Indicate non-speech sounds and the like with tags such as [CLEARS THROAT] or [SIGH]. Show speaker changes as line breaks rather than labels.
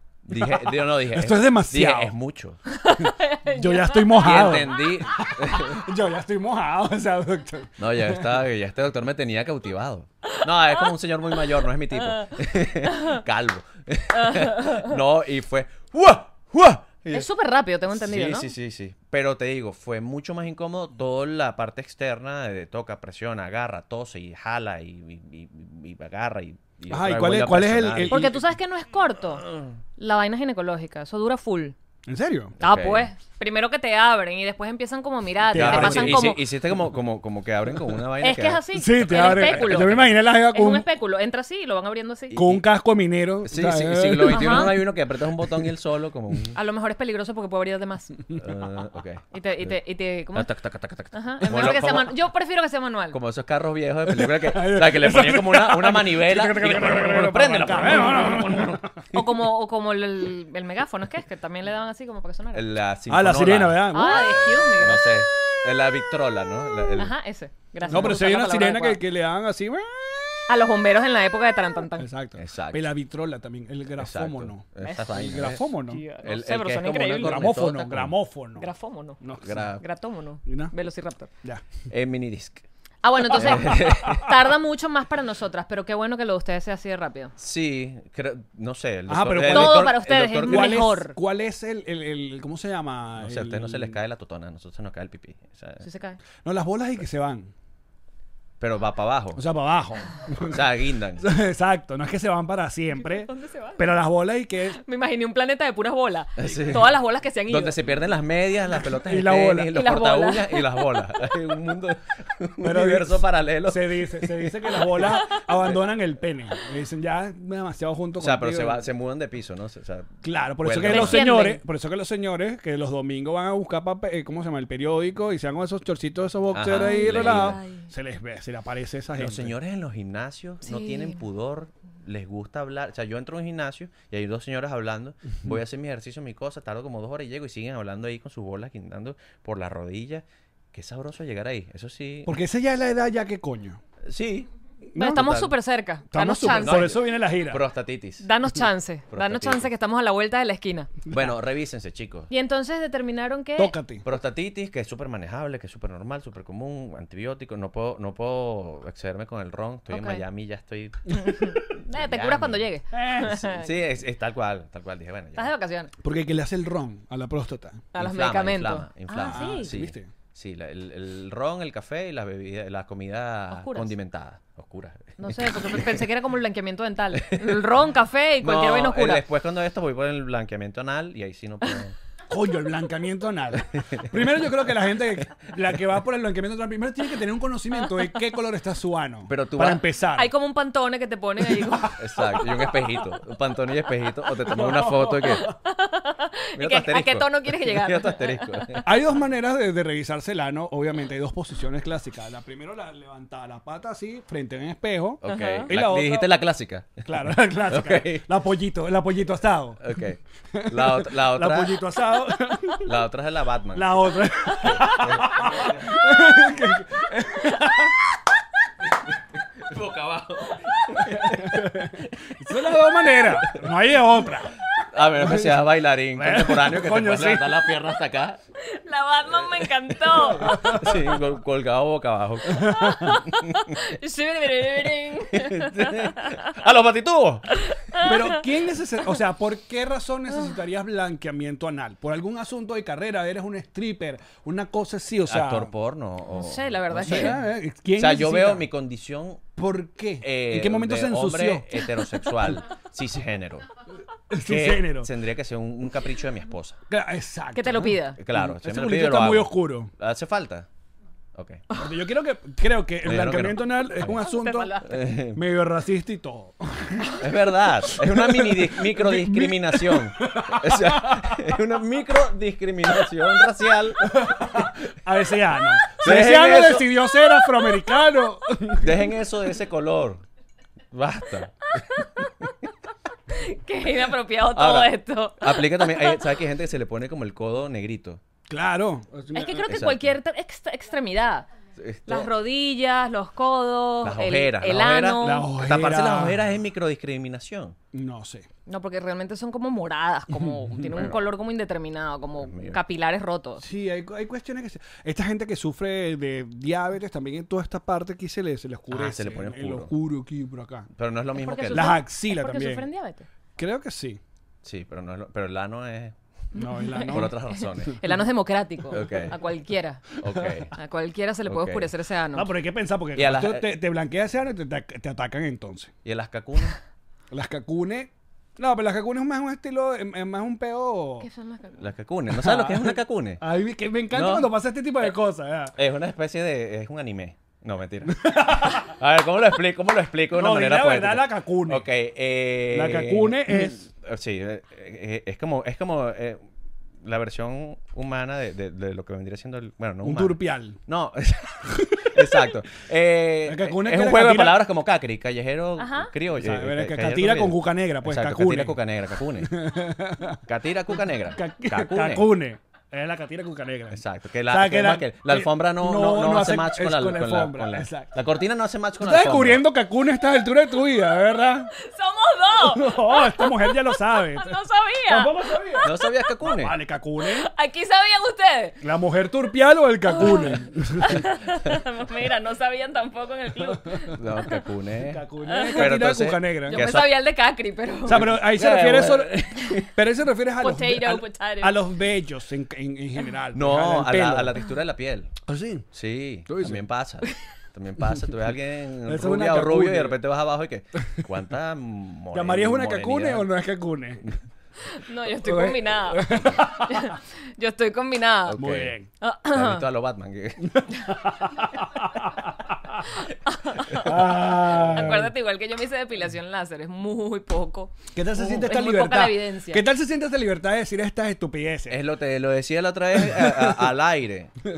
Dije, yo no dije.
Esto es demasiado.
dije, es mucho.
Yo ya estoy
Y
mojado.
entendí.
Yo ya estoy mojado, o sea, doctor.
No, ya estaba, ya este doctor me tenía cautivado. No, es como un señor muy mayor, no es mi tipo. [LAUGHS] Calvo. [LAUGHS] no, y fue. ¡Uah! ¡Uah! Y yo,
Es súper rápido, tengo entendido,
sí,
¿no?
sí, sí, sí. Pero te digo, fue mucho más incómodo toda la parte externa de toca, presiona, agarra, tose y jala y, y- y- y agarra y. y
Ajá,
otra
¿y cuál es-
vez vuelve a
cuál es el-
presionar.
el-
Porque tú sabes que no es corto. La vaina ginecológica, eso dura full.
¿En serio?
Ah,
Ok.
pues. Primero que te abren y después empiezan como a mirarte,
Te
te
Ya, pero
pasan
hici-
como...
Hiciste como, como, como que abren con una vaina.
Es que es así.
Sí, te
el
abre.
Espéculo.
Yo me imaginé la jeva
Es un
con,
espéculo. Entra así y lo van abriendo así.
con un casco de minero.
Sí,
o sea,
sí,
eh,
siglo XXI
Ajá. Ah.
no hay uno que apretas un botón y él solo como
[LAUGHS]
un...
A lo mejor es peligroso porque puede abrir de más. Y
ah, ok.
te... Y te, y te ¿Cómo?
Ah, tac, tac, tac, tac, tac.
Ajá. es
Como
mejor
lo-
que sea
como-
manu- Yo prefiero que sea manual.
Como esos carros viejos de
[LAUGHS]
película que, o sea, que le ponían como una, una manivela. y-
Ah,
Préndela.
O como, o como el, el, el megáfono, es que es que también le daban así como para que sonara.
La
Ah, la
sinfonola.
sirena, ¿verdad?
Ah, excuse me.
No sé. La Victrola, ¿no? La- el-
Ajá, ese. Gracias.
No,
por
pero si
usar
hay
la
una
palabra
sirena que,
adecuada.
que le dan así.
a los bomberos en la época de Tarantantán.
Exacto. La vitrola también, el grafómono.
Exacto. Esas
El
vainas.
grafómono.
Sí, no El- sé, el pero que son es como increíbles. una cornetota
Gramófono,
con-
gramófono.
Grafómono.
No.
Gra-
Gratómono.
¿No?
Velociraptor.
Ya.
En minidisc.
Ah, bueno,
[LAUGHS]
entonces tarda mucho más para nosotras, pero qué bueno que lo de ustedes sea así de rápido.
Sí, creo- no sé. el
Ah,
doctor-
pero
el
¿cuál-
Todo
doctor-
para
el
ustedes
doctor-
es
¿Cuál es,
mejor.
¿Cuál es el, el, el- ¿Cómo se llama?
No sé, a ustedes no se les
El-
cae la totona, a nosotros se nos cae el pipí. o sea,
Sí se cae.
No, las bolas y que se van.
Pero va para abajo.
O sea, para abajo. [LAUGHS]
O sea, guindan.
Exacto, no es que se van para siempre.
[LAUGHS] ¿Dónde se va?
Pero las bolas y que.
Me imaginé un planeta de puras bolas.
Sí.
Todas las bolas que se han ido.
Donde se pierden las medias, las pelotas
Y
de
la
tenis,
bola.
los
Y las
portaúñas
bolas.
y las
[LAUGHS]
bolas. Hay un
[LAUGHS]
mundo, un
Pero
universo
dice-
paralelo.
Se dice, se dice que las
[LAUGHS]
bolas abandonan el pene. Y dicen, ya demasiado junto
o sea, pero se,
contigo.
va- se mudan de piso, ¿no? O sea,
Claro, por eso
vuelven.
que los
Descienden.
señores, por eso que los señores que los domingos van a buscar papel, eh, ¿cómo se llama? El periódico y se van con esos chorcitos, esos boxers
Ajá,
ahí
leí.
relajados,
Ay.
se les ve, se les aparece esa gente.
Los señores en los gimnasios no
Sí.
tienen pudor, les gusta hablar. O sea, yo entro a un gimnasio y hay dos señoras hablando, voy a hacer mi ejercicio, mi cosa, tardo como dos horas y llego y siguen hablando ahí con sus bolas guindando por la rodilla. Qué sabroso llegar ahí, eso sí.
Porque esa ya es la edad ya que coño.
Sí.
Pero estamos súper cerca.
Estamos
Danos
súper-
chance.
Por eso viene la gira.
Prostatitis.
Danos chance. Danos
Prostatitis.
chance que estamos a la vuelta de la esquina.
Bueno, revísense, chicos.
Y entonces determinaron
Eh.
que.
Tócate.
Prostatitis, que es súper manejable, que es súper normal, súper común, antibiótico, no puedo, no puedo excederme con el ron, estoy
Ok.
en Miami, ya
[LAUGHS]
estoy...
Eh, te
Miami.
curas cuando llegue.
Sí, Eh, sí, es, es tal cual, tal cual, dije, bueno,
[LAUGHS] Estás de
ya.
vacaciones.
Porque el que le hace el ron a la próstata.
A los
Inflama,
medicamentos.
Inflama, inflama.
Ah, sí.
sí.
¿Viste?
Sí, la- el, el ron, el café y las bebidas, las comidas
Oscuras.
condimentadas, oscuras.
No sé, porque
[LAUGHS]
pe- pensé que era como el blanqueamiento dental. El ron, café y cualquier vaina
eh,
oscura.
después cuando esto voy por el blanqueamiento anal y ahí sí no puedo...
Coño, el blancamiento anal. primero yo creo que la gente, la que va por el blancamiento anal, primero tiene que tener un conocimiento de qué color está su ano.
Pero tú
para
vas-
empezar.
Hay como un pantone que te ponen
[LAUGHS]
ahí. como-
Exacto, y un espejito, un pantón y espejito, o te tomas una foto y
[LAUGHS]
que...
¿Y qué- a qué tono quieres que
[LAUGHS]
llegar?
Mira tu asterisco.
[LAUGHS]
Hay dos maneras de, de revisarse el ano, obviamente. Hay dos posiciones clásicas. La primera, la levantada, la pata así, frente a un espejo.
Ok,
Y
la-
la otra-
dijiste la clásica.
Claro, la clásica.
Ok.
La pollito, la pollito asado.
Ok. La, ot- la otra.
La pollito asado. [LAUGHS]
la otra es la Batman.
la otra.
boca abajo.
Son las dos maneras. No hay otra.
A menos que seas pues, bailarín
Bueno,
contemporáneo que
coño,
te puedes
sí.
levantar la pierna hasta
[LAUGHS]
acá.
La Batman me encantó.
[LAUGHS] Sí, col- colgado boca abajo. [LAUGHS] [LAUGHS] ¡A los patitubos!
Pero ¿quién necesita, o sea, por qué razón
Ah.
necesitarías blanqueamiento anal? ¿Por algún asunto de carrera? ¿Eres un stripper? ¿Una cosa así? O sea,
Actor porno. O,
No sé, la verdad es
sé.
que-
¿eh? ¿Quién
O sea, yo
necesita?
veo mi condición.
¿Por qué?
eh,
¿En qué momento
de
se ensució? [LAUGHS]
Hombre heterosexual, [LAUGHS] cisgénero.
Su
Que
género.
Tendría que ser un, un capricho de mi esposa.
Claro, Exacto.
que te lo pida.
Claro. si
Mm, Ese
me lo
culito
pide, lo
está muy
hago.
oscuro.
¿Hace falta?
[LAUGHS]
Ok.
Porque Yo quiero que, creo que el
Me dijeron que
blanqueamiento
no.
anal es
[LAUGHS]
un asunto
Eh,
medio racista y todo. [LAUGHS]
Es verdad, es una mini di- microdiscriminación. [LAUGHS] O sea, es una microdiscriminación racial.
A ese ano. Si
Dejen
ese ano
eso.
decidió ser afroamericano. [LAUGHS]
Dejen eso de ese color. Basta.
Que es inapropiado todo
Ahora,
esto.
Aplica también, hay- ¿sabes que hay gente que se le pone como el codo negrito?
Claro.
Es que creo que
Exacto.
cualquier tra- extra- extremidad.
Esto-
Las rodillas, los codos,
Las
el-
ojeras,
el,
las ojeras,
ano.
las ojeras.
Taparse las ojeras es microdiscriminación.
No sé.
No, porque realmente son como moradas, como tienen un color como indeterminado, como capilares rotos.
Sí, hay, hay cuestiones que... se- Esta gente que sufre de diabetes, también en toda esta parte aquí se le, se le oscurece.
Ah, se le pone
en- en lo
oscuro.
oscuro aquí por acá.
Pero no es lo mismo
porque
que el...
sus-
Las
¿Es
axilas
porque
también.
sufren diabetes?
Creo que sí.
Sí, pero, no es lo- pero el ano es
No,
[LAUGHS]
el
Ah,
ano.
por otras razones.
El ano es democrático.
Ok.
A cualquiera.
Ok.
A cualquiera se le puede
Ok.
oscurecer ese ano.
No, pero hay que pensar porque
Y a
capaz
las- eh,
tú te, te blanquea ese ano y te, te- te atacan entonces.
¿Y el ascacunas?
Las cacunes... No, pero las cacunes es más un estilo, es es más un peo...
¿Qué son las cacunas?
Las cacunes. ¿No sabes lo que es una cacune?
Ay, que me encanta
No. Eh,
cuando pasa este tipo de cosas. ¿verdad?
Es una especie de... es un anime. No, mentira. [LAUGHS] A ver, ¿cómo lo explico? ¿Cómo lo explico de una
No, di
manera
la verdad,
poética?
la cacune.
Ok, eh,
La
[CLEARS THROAT]
cacune es-
Sí, eh, eh, es como... Es como eh, la versión humana de, de- de lo que vendría siendo... el- bueno, no
Un
humana.
turpial.
No, [LAUGHS] exacto. Eh,
La cacune
es
que
un
era
juego de
catira-
palabras como cacri, callejero,
Ajá.
criollo.
O sea, ver,
eh, ca-
que
callejero
catira
criollo.
con cuca negra, pues,
Exacto,
cacune. [LAUGHS]
catira cuca negra, cacune. catira cuca negra.
Ca- [LAUGHS]
Cacune.
Cacune. Es la catira cuca negra.
Exacto. Que la, que la- que la alfombra no, no, no hace match con la, con la- con la- la cortina no hace match
Tú
con la
estás
alfombra.
descubriendo Cancún a estas alturas de tu vida, de ¿verdad? [LAUGHS]
[LAUGHS] ¡Somos dos!
No, esta mujer ya lo sabe.
[LAUGHS] ¡No sabía!
Tampoco sabía.
¿No sabías Cacune?
Vale, Cacune.
Aquí sabían ustedes.
La mujer turpial o el Cacune.
Mira, no sabían tampoco en el club.
No, Cacune.
Cacune, Catina Cuca Negra.
Yo
que
me
esa-
sabía el de Cacri, pero.
O sea, pero ahí se
Eh,
refiere
bueno.
solo- Pero ahí se refiere a los,
Potato,
a-
potato.
a los bellos en, en- en general.
No,
pues,
a
al
la,
pelo.
a la textura de la piel.
¿Ah, sí?
Sí,
Tú dices.
también pasa.
[LAUGHS]
También pasa. Tú ves a alguien
Esa es
rubia
una
o rubio y
cacune.
de repente vas abajo
[LAUGHS]
y que. ¿Cuánta moren-
¿La María es una
morenidad?
cacune o no es
[LAUGHS]
cacune?
[LAUGHS] No, yo estoy
Ok.
combinada. [LAUGHS] yo estoy combinada. Ah,
Ok.
Muy bien.
Te has visto a lo Batman. [LAUGHS] que-
Ah.
Acuérdate, igual que yo me hice depilación láser, es muy poco.
¿Qué tal se
Uh,
siente
es
esta
muy poca
libertad?
la evidencia.
¿Qué tal se siente esta libertad de decir estas estupideces?
Es lo te lo decía la otra vez eh, a- a- al aire.